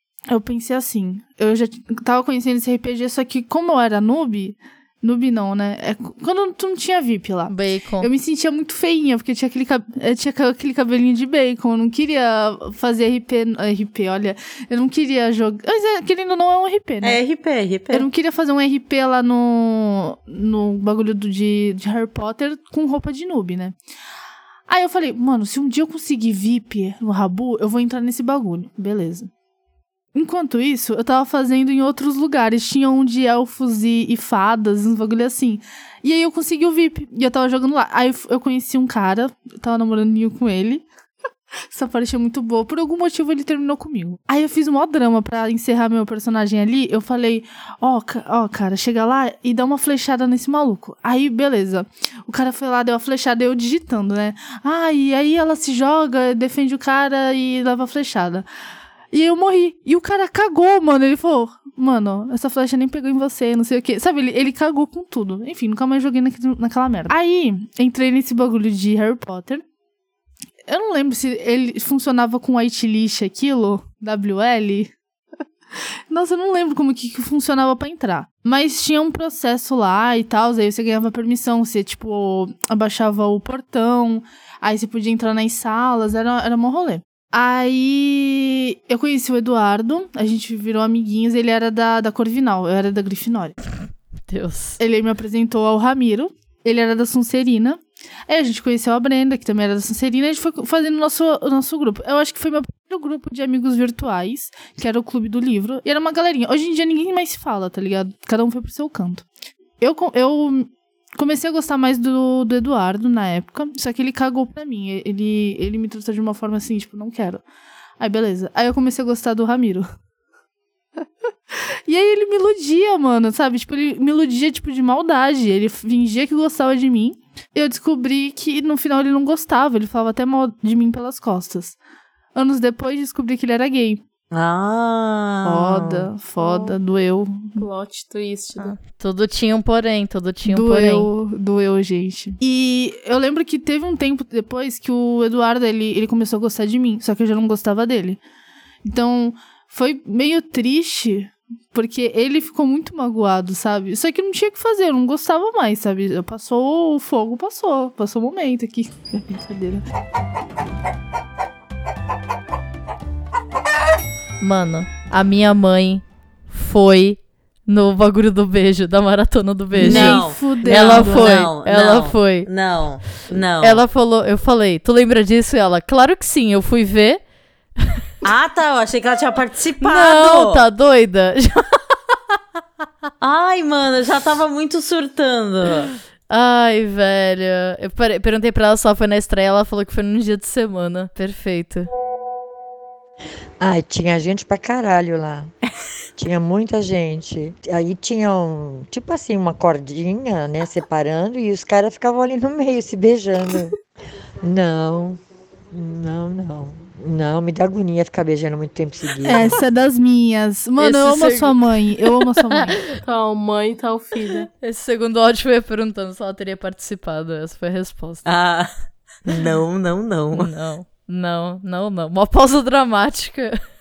eu pensei assim. Eu já t- tava conhecendo esse RPG, só que como eu era noob. Noob não, né? É c- quando tu não tinha VIP lá. Bacon. Eu me sentia muito feinha, porque tinha aquele, cab- eh, tinha ca- aquele cabelinho de bacon. Eu não queria fazer RP. no- RP, olha. Eu não queria jogar. Mas é, querendo ou não, é um RP, né? É RP, RP. Eu não queria fazer um RP lá no, no bagulho do, de, de Harry Potter com roupa de noob, né? Aí eu falei, mano, se um dia eu conseguir VIP no Rabu, eu vou entrar nesse bagulho. Beleza. Enquanto isso, eu tava fazendo em outros lugares. Tinha um de elfos e, e fadas, uns bagulho assim. E aí eu consegui o VIP. E eu tava jogando lá. Aí eu f- eu conheci um cara, eu tava namorandinho com ele. Essa parte é muito boa. Por algum motivo ele terminou comigo. Aí eu fiz um maior drama pra encerrar meu personagem ali. Eu falei, ó, ca- ó, cara, chega lá e dá uma flechada nesse maluco. Aí, beleza. O cara foi lá, deu a flechada, eu digitando, né? Ah, e aí ela se joga, defende o cara e leva a flechada. E eu morri. E o cara cagou, mano. Ele falou, mano, essa flecha nem pegou em você, não sei o quê. Sabe, ele, ele cagou com tudo. Enfim, nunca mais joguei naquele- naquela merda. Aí, entrei nesse bagulho de Harry Potter. Eu não lembro se ele funcionava com whitelist aquilo, WL. Nossa, eu não lembro como que, que funcionava pra entrar. Mas tinha um processo lá e tal, aí você ganhava permissão, você, tipo, abaixava o portão, aí você podia entrar nas salas, era, era mó rolê. Aí eu conheci o Eduardo, a gente virou amiguinhos, ele era da, da Corvinal, eu era da Grifinória. Deus. Ele me apresentou ao Ramiro. Ele era da Sonserina. Aí a gente conheceu a Brenda, que também era da Sonserina. e A gente foi fazendo o nosso, o nosso grupo. Eu acho que foi meu primeiro grupo de amigos virtuais, que era o Clube do Livro. E era uma galerinha. Hoje em dia ninguém mais se fala, tá ligado? Cada um foi pro seu canto. Eu, co- eu comecei a gostar mais do, do Eduardo na época, só que ele cagou pra mim. Ele, ele me tratou de uma forma assim, tipo, não quero. Aí beleza. Aí eu comecei a gostar do Ramiro. E aí ele me iludia, mano, sabe? Tipo, ele me iludia, tipo, de maldade. Ele fingia que gostava de mim. Eu descobri que no final ele não gostava. Ele falava até mal de mim pelas costas. Anos depois descobri que ele era gay. Ah. Foda, foda, doeu. plot twist. do- Tudo tinha um porém, tudo tinha um porém. doeu, doeu, gente. E eu lembro que teve um tempo depois que o Eduardo, ele, ele começou a gostar de mim, só que eu já não gostava dele. Então, foi meio triste, porque ele ficou muito magoado, sabe? Só que não tinha o que fazer, eu não gostava mais, sabe? Eu- Passou o fogo, passou. Passou o momento aqui. É Brincadeira. Mano, a minha mãe foi no bagulho do beijo, da maratona do beijo. Não, Nem fudendo. Ela foi, não, ela não. foi. Não, não. Ela falou, eu falei, tu lembra disso? E ela, claro que sim, eu fui ver. Ah, tá. Eu achei que ela tinha participado. Não, tá doida? Ai, mano, eu já tava muito surtando. Ai, velho. Eu per- perguntei pra ela se ela foi na estreia, ela falou que foi num dia de semana. Perfeito. Ai, tinha gente pra caralho lá. Tinha muita gente. Aí tinha um, tipo assim, uma cordinha, né, separando, e os caras ficavam ali no meio se beijando. Não, não, não. Não, me dá agonia ficar beijando muito tempo seguido. Essa é das minhas. Mano, eu Esse amo a seg- sua mãe. Eu amo a sua mãe. Tal tá mãe, tal filha. Esse segundo áudio foi eu perguntando se ela teria participado. Essa foi a resposta. Ah, não, não, não. Não, não, não, não. Uma pausa dramática.